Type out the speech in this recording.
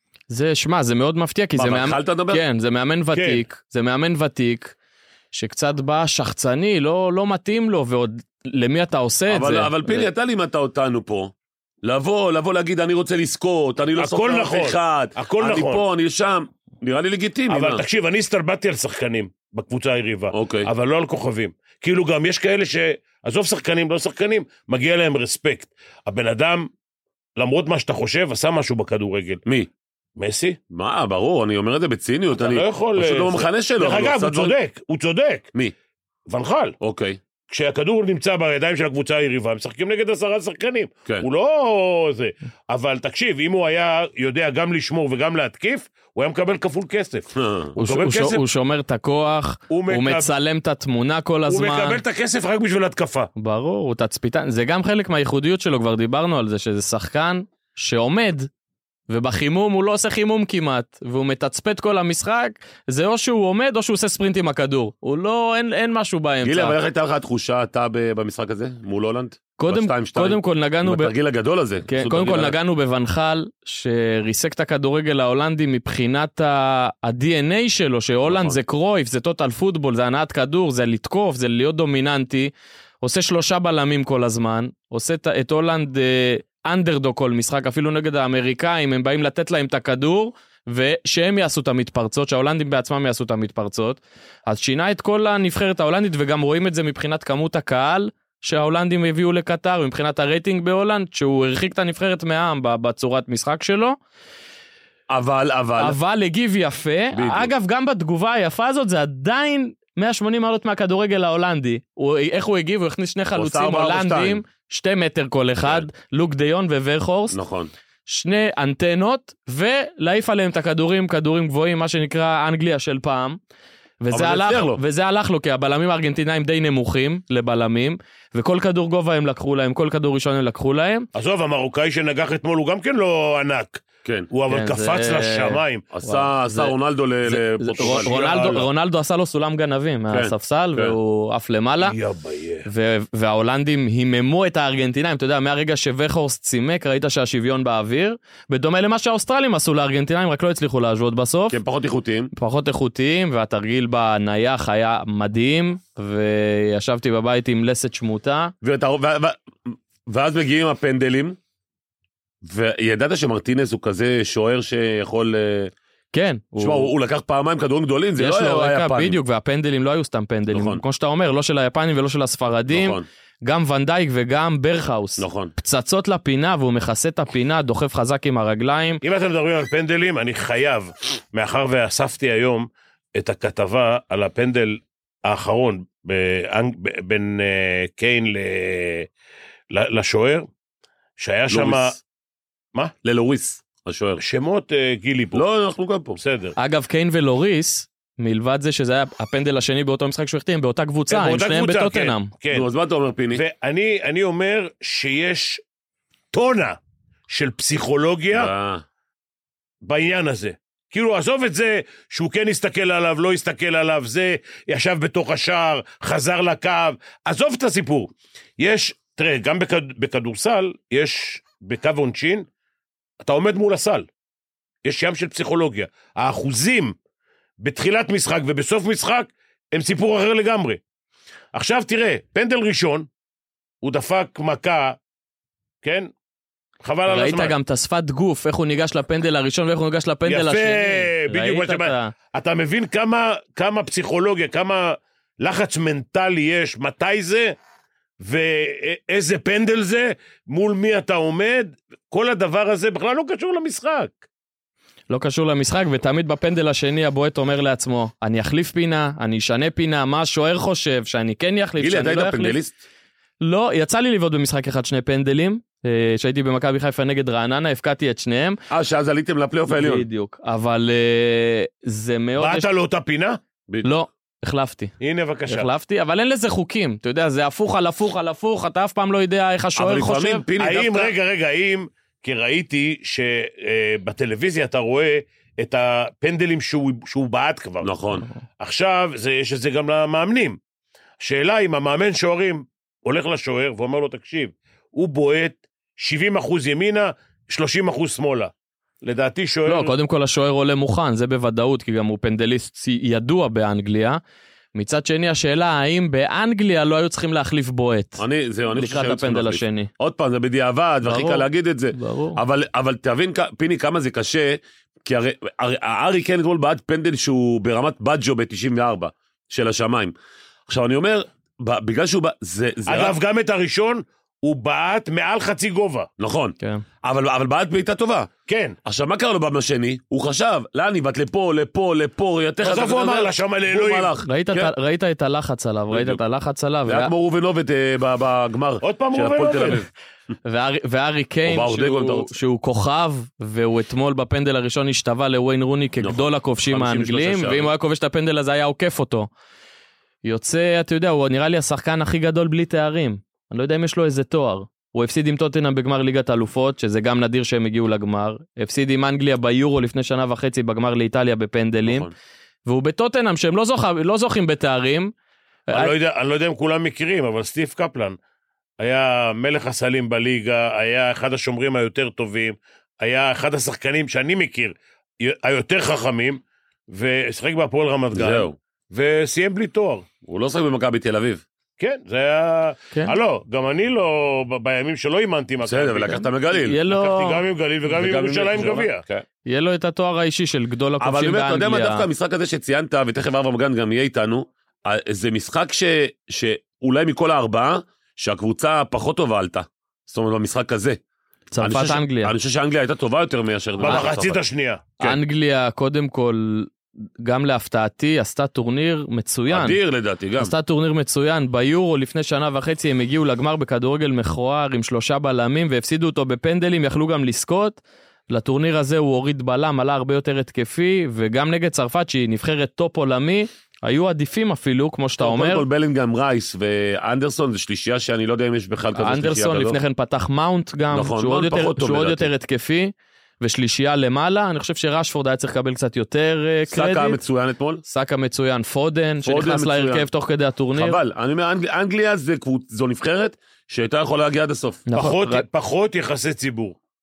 זה, שמע, זה מאוד מפתיע, כי מה, זה אבל מאמן... התחלת לדבר? כן, זה מאמן ותיק, זה מאמן ותיק, שקצת בא שחצני, לא, לא מתאים לו, ועוד למי אתה עושה כן, את אבל- זה? אבל פיני, אתה לימדת אותנו פה. לבוא, לבוא להגיד, אני רוצה לזכות, אני לא הכל סופר אף נכון, אחד. הכל אני נכון. פה, אני שם. נראה לי לגיטימי. מה? אבל תקשיב, אני הסתלבטתי על שחקנים בקבוצה היריבה. אוקיי. אבל לא על כוכבים. כאילו גם יש כאלה ש... עזוב שחקנים, לא שחקנים, מגיע להם רספקט. הבן אדם, למרות מה שאתה חושב, עשה משהו בכדורגל. מי? מסי? מה, ברור, אני אומר את זה בציניות. אתה אני לא יכול... פשוט אה, לא זה- במחנה שלו. דרך אבל אגב, עשה הוא דברים- צודק, הוא צודק. מי? ונחל, אוקיי, כשהכדור נמצא בידיים של הקבוצה היריבה, משחקים נגד עשרה שחקנים. כן. הוא לא... זה. אבל תקשיב, אם הוא היה יודע גם לשמור וגם להתקיף, הוא היה מקבל כפול כסף. הוא, ש... מקבל הוא, ש... כסף. הוא שומר את הכוח, הוא הוא, מקב- מצלם את התמונה כל הוא הזמן. מקבל את הכסף רק בשביל התקפה. ברור, הוא תצפיתן, זה גם חלק מהייחודיות שלו, כבר דיברנו על זה, שזה שחקן שעומד, ובחימום הוא לא עושה חימום כמעט, והוא מתצפת כל המשחק, זה או שהוא עומד או שהוא עושה ספרינט עם הכדור. הוא לא, אין, אין משהו באמצע. גילי, אבל איך הייתה לך התחושה אתה ב- במשחק הזה, מול הולנד? קודם, בשתיים-שתיים? קודם כל נגענו, עם ב... התרגיל הגדול הזה. כן, פשוט קודם כל תרגיל- נגענו בוונחל, שריסק את הכדורגל ההולנדי מבחינת ה- ה-DNA שלו, שהולנד נכון. זה קרויף, זה טוטל פוטבול, זה הנעת כדור, זה לתקוף, זה להיות דומיננטי. עושה שלושה בלמים כל הזמן, עושה את- את הולנד אה, אנדרדו כל משחק, אפילו נגד האמריקאים, הם באים לתת להם את הכדור, ושהם יעשו את המתפרצות, שההולנדים בעצמם יעשו את המתפרצות. אז שינה את כל הנבחרת ההולנדית, וגם רואים את זה מבחינת כמות הקהל שההולנדים הביאו לקטר, מבחינת הרייטינג בהולנד, שהוא הרחיק את הנבחרת מהעם ב- בצורת משחק שלו, אבל, אבל, אבל הגיב יפה. בדיוק. אגב, גם בתגובה היפה הזאת זה עדיין 180 מעלות מהכדורגל ההולנדי. הוא, איך הוא הגיב? הוא הכניס שני עושה חלוצים ארבע, ארבע, שתיים. הולנדים, שתי מטר כל אחד, לוק דיון וורכורסט. כן. נכון. שני אנטנות, ולהעיף עליהם את הכדורים, כדורים גבוהים, מה שנקרא אנגליה של פעם. אבל זה וזה הלך, הצליח לו. וזה הלך לו, כי הבלמים הארגנטינאים די נמוכים לבלמים, וכל כדור גובה הם לקחו להם, כל כדור ראשון הם לקחו להם. עזוב, המרוקאי שנגח אתמול הוא גם כן לא ענק. כן. הוא כן, אבל קפץ זה- לשמיים. עשה עשה זה- רונלדו ל- זה- זה- לפורטוגל. רון- רונלדו- יאללה. רונלדו עשה לו סולם גנבים מהספסל, כן. והוא עף למעלה. יא ביה. ו- וההולנדים היממו את הארגנטינאים, אתה יודע, מהרגע שווכהורסט צימק, ראית שהשוויון באוויר, בדומה למה שהאוסטרלים עשו לארגנטינאים, רק לא הצליחו להשוות בסוף. כי כן, הם פחות איכותיים. פחות איכותיים, והתרגיל בנייח היה מדהים, וישבתי בבית עם לסת שמוטה. ואת ה- ו- ו- ואז מגיעים הפנדלים, וידעת שמרטינז הוא כזה שוער שיכול... אה, כן, תשמע, הוא הוא לקח פעמיים כדורים גדולים, זה יש לא היה לו הוא היה רקע יפני. בדיוק, והפנדלים לא היו סתם פנדלים. נכון. כמו שאתה אומר, לא של היפנים ולא של הספרדים, נכון, גם ונדייק וגם ברכהאוס. נכון. פצצות לפינה, והוא מכסה את הפינה, דוחף חזק עם הרגליים. אם אתם מדברים על פנדלים, אני חייב, מאחר ואספתי היום את הכתבה על הפנדל האחרון באנג- ב- בין אה, קיין ל- ל- לשוער, שהיה שם לוריס. מה? ללוריס, השוער. שמות אה, גילי פה. לא, אנחנו גם פה. בסדר. אגב, קיין ולוריס, מלבד זה שזה היה הפנדל השני באותו משחק שהוא החתים, באותה קבוצה, הם הם כן, באותה שניהם קבוצה, בטוטנאם. כן, כן. נו, אז מה אתה אומר, פיני? ואני אני אומר שיש טונה של פסיכולוגיה אה, בעניין הזה. כאילו, עזוב את זה שהוא כן הסתכל עליו, לא הסתכל עליו, זה ישב בתוך השער, חזר לקו, עזוב את הסיפור. יש, תראה, גם בכד, בכדורסל, יש בקו עונשין, אתה עומד מול הסל. יש ים של פסיכולוגיה. האחוזים בתחילת משחק ובסוף משחק הם סיפור אחר לגמרי. עכשיו תראה, פנדל ראשון, הוא דפק מכה, כן? חבל על ראית הזמן. גם את השפת גוף, איך הוא ניגש לפנדל הראשון ואיך הוא ניגש לפנדל יפה, השני. בדיוק ראית מה שבא- את ה- אתה מבין כמה, כמה פסיכולוגיה, כמה לחץ מנטלי יש, מתי זה, ואיזה פנדל זה, מול מי אתה עומד, כל הדבר הזה בכלל לא קשור למשחק. לא קשור למשחק, ותמיד בפנדל השני הבועט אומר לעצמו, אני אחליף פינה, אני אשנה פינה, מה השוער חושב, שאני כן אחליף, גילי, אתה שאני לא היית אחליף. פנדליסט? לא, יצא לי לבעוט במשחק אחד שני פנדלים, אה, שהייתי במכבי חיפה נגד רעננה, הפקעתי את שניהם. אה, שאז עליתם לפלייאוף העליון. בדיוק. אבל אה, זה מאוד... באת יש- לאותה פינה? לא, החלפתי. הנה בבקשה. החלפתי, אבל אין לזה חוקים, אתה יודע, זה הפוך על הפוך על הפוך, אתה אף פעם לא יודע איך השוער אבל חושב. לפעמים, פיני, האם, דווקא... רגע, רגע, האם, כי ראיתי שבטלוויזיה אתה רואה את הפנדלים שהוא, שהוא בעט כבר. נכון. עכשיו, זה, יש את זה גם למאמנים. השאלה אם המאמן שוערים הולך לשוער ואומר לו, תקשיב, הוא בועט 70 אחוז ימינה, 30 אחוז שמאלה. לדעתי שוער... לא, קודם כל השוער עולה מוכן, זה בוודאות, כי גם הוא פנדליסט צי- ידוע באנגליה. מצד שני, השאלה האם באנגליה לא היו צריכים להחליף בועט אני, זהו, אני חושב לקראת שהיו צריכים הפנדל להחליף. השני. עוד פעם, זה בדיעבד, והכי ברור. קל להגיד את זה. ברור. אבל, אבל תבין, כ- פיני, כמה זה קשה, כי הרי הרי- הארי קיין אתמול בעד פנדל שהוא ברמת בג'ו ב-94, של השמיים. עכשיו, אני אומר, ב- בגלל שהוא... בא- זה... זה אגב, גם את הראשון, הוא בעט מעל חצי גובה. נכון, כן. אבל, אבל בעד בעיטה טובה. כן. עכשיו, מה קרה לו פעם השני? הוא חשב, לאן היא בת לפה, לפה, לפה, יותר חזק. בסוף הוא יותר אמר זה. לה שם והוא לאלוהים. הלך. ראית, כן. את, ה- ראית את הלחץ עליו, ראית בדיוק. את הלחץ עליו, זה היה כמו ראובן עובד אה, ב- בגמר. עוד פעם של ראובן הפועל תל עובד. אביב. והארי- והארי קיין, באורדגון, שהוא- אתה רוצה. שהוא כוכב, והוא אתמול בפנדל הראשון השתווה לוויין רוני כגדול הכובשים 53 האנגלים, נכון. שערים. ואם הוא היה כובש את הפנדל הזה היה עוקף אותו. יוצא, אתה יודע, הוא נראה לי השחקן הכי גדול בלי תארים. אני לא יודע אם יש לו איזה תואר. הוא הפסיד עם טוטנאם בגמר ליגת אלופות, שזה גם נדיר שהם הגיעו לגמר. הפסיד עם אנגליה ביורו לפני שנה וחצי בגמר לאיטליה בפנדלים. נכון. והוא בטוטנאם, שהם לא, זוכה, לא זוכים בתארים. אה, אני לא יודע- אני לא יודע אם כולם מכירים, אבל סטיב קפלן היה מלך הסלים בליגה, היה אחד השומרים היותר טובים, היה אחד השחקנים שאני מכיר, י- היותר חכמים, ושיחק בהפועל רמת גן, זהו. וסיים בלי תואר. הוא לא שחק במכבי תל אביב. כן, זה היה... כן. הלו, גם אני לא, ב- בימים שלא אימנתי מכבי. בסדר, ולקחת מגליל. יהיה לו, לקחתי גם עם גליל וגם עם וגם עם ירושלים ירושלים. גביע. כן. יהיה לו את התואר האישי של גדול אבל אני הכובשים אומר, באנגליה. אתה יודע מה, דווקא המשחק הזה שציינת, ותכף אברהם גן גם יהיה איתנו, אה, זה משחק ש, שאולי מכל הארבעה, שהקבוצה הפחות טובה עלתה. זאת אומרת, במשחק הזה. אני חושב ש- צרפת-אנגליה. נכון. אני חושב שאנגליה הייתה טובה יותר מאשר... במחצית השנייה. כן. אנגליה, קודם כל, גם להפתעתי, עשתה טורניר מצוין. אדיר לדעתי גם. עשתה טורניר מצוין. ביורו לפני שנה וחצי הם הגיעו לגמר בכדורגל מכוער עם שלושה בלמים והפסידו אותו בפנדלים, יכלו גם לזכות. לטורניר הזה הוא הוריד בלם, עלה הרבה יותר התקפי, וגם נגד צרפת שהיא נבחרת טופ עולמי, היו עדיפים אפילו, כמו שאתה קודם אומר. כל בלינגהם רייס ואנדרסון זה שלישייה שאני לא יודע אם יש בכלל כזאת שלישייה כזאת. אנדרסון לפני כן פתח מאונט גם, לא? נכון, שהוא, עוד מאונט יותר, פחות טוב שהוא עוד לדעתי. יותר התקפי, ושלישייה למעלה, אני חושב שרשפורד היה צריך לקבל קצת יותר אה, קרדיט. סאקה מצוין אתמול. סאקה מצוין, פודן, פודן שנכנס מצוין. להרכב תוך כדי הטורניר. חבל, אני אומר, אנג- אנגליה זה קבוצ- זו נבחרת שהייתה יכולה להגיע עד הסוף. נכון. פחות- רק- פחות יחסי ציבור.